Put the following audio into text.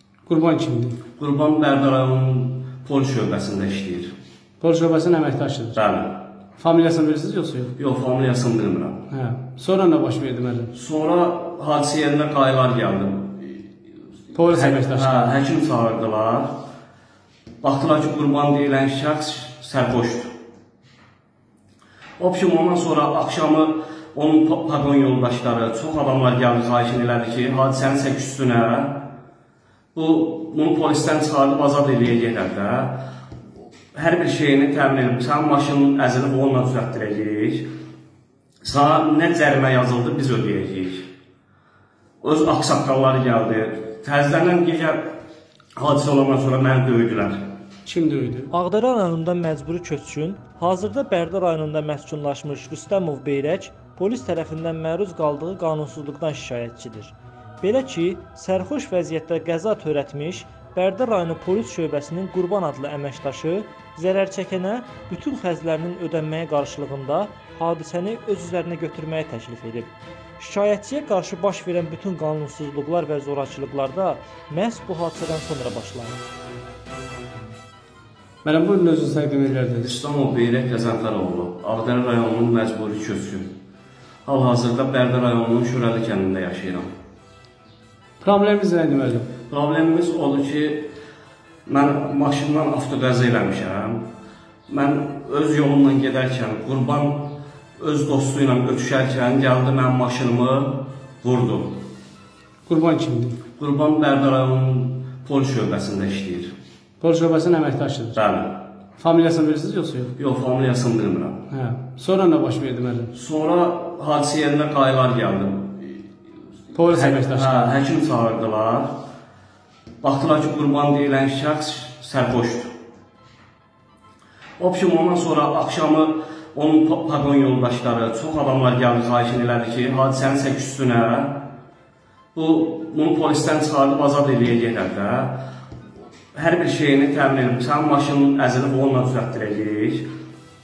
Qurban kimdir? Qurban Bərdə rayonunun polis şöbəsində işləyir. Polis şöbəsinin əməkdaşıdır. Bəli. Familiyasını bilirsiniz yoxsa yox? Yox, familiyasını bilmirəm. Hə. Sonra nə baş verdi müəllim? Sonra hadisə yerinə qayıqlar gəldi. Polis əməkdaşı. Hə, həkim çağırdılar. Baxdılar ki, qurban deyilən şəxs sərxoşdur. Obşum ondan sonra axşamı onun pagon yoldaşları, çox adamlar gəldi, xahiş elədi ki, hadisənin çək üstünə bu bunu polisdən çıxardıb azad eləyə gedər də. Hər bir şeyini təmin edib, sənin maşının əzilib onunla düzəltdirəcəyik. Sana nə cərimə yazıldı, biz ödəyəcəyik. Öz axsaqqalları gəldi. Təzədən gecə hadisə olandan sonra məni döydülər. Kim döydü? Ağdərə rayonunda məcburi köçkün, hazırda Bərdə rayonunda məskunlaşmış Rüstəmov Beyrək polis tərəfindən məruz qaldığı qanunsuzluqdan şikayətçidir. Belə ki, sərxoş vəziyyətdə qəza törətmiş Bərdə rayonu polis şöbəsinin Qurban adlı əməkdaşı zərər çəkənə bütün xərclərinin ödənməyə qarşılığında hadisəni öz üzərinə götürməyə təklif edib. Şikayətçiyə qarşı baş verən bütün qanunsuzluqlar və zorakılıqlar da məhz bu hadisədən sonra başlanıb. Müəllim buyurun özünüzü təqdim edərdiniz. İslamov Beyrək Qəzənfəroğlu, Ağdərə rayonunun məcburi köçkün. Hal-hazırda Bərdə rayonunun Şürəli kəndində yaşayıram. Probleminiz nədir müəllim? Problemimiz odur ki, mən maşından avtoqəza eləmişəm. Mən öz yolumla gedərkən, qurban öz dostu ilə ötüşərkən gəldi mənim maşınımı vurdu. Qurban kimdir? Qurban Bərdə rayonunun polis şöbəsində işləyir. Polis şöbəsinin əməkdaşıdır. Bəli. Familiyasını bilirsiniz yoxsa yox? Yox, familiyasını bilmirəm. Hə. Sonra nə baş verdi müəllim? Sonra hadisə yerinə qayıqlar gəldi. Polis əməkdaşı. Hə, həkim çağırdılar. Baxdılar ki, qurban deyilən şəxs sərxoşdur. Obşum ondan sonra axşamı onun pagon yoldaşları, çox adamlar gəldi, xahiş elədi ki, hadisənin çək üstünə bu bunu polisdən çıxardıb azad eləyə gedər də. Hər bir şeyini təmin edib, sənin maşının əzilib onunla düzəltdirəcəyik.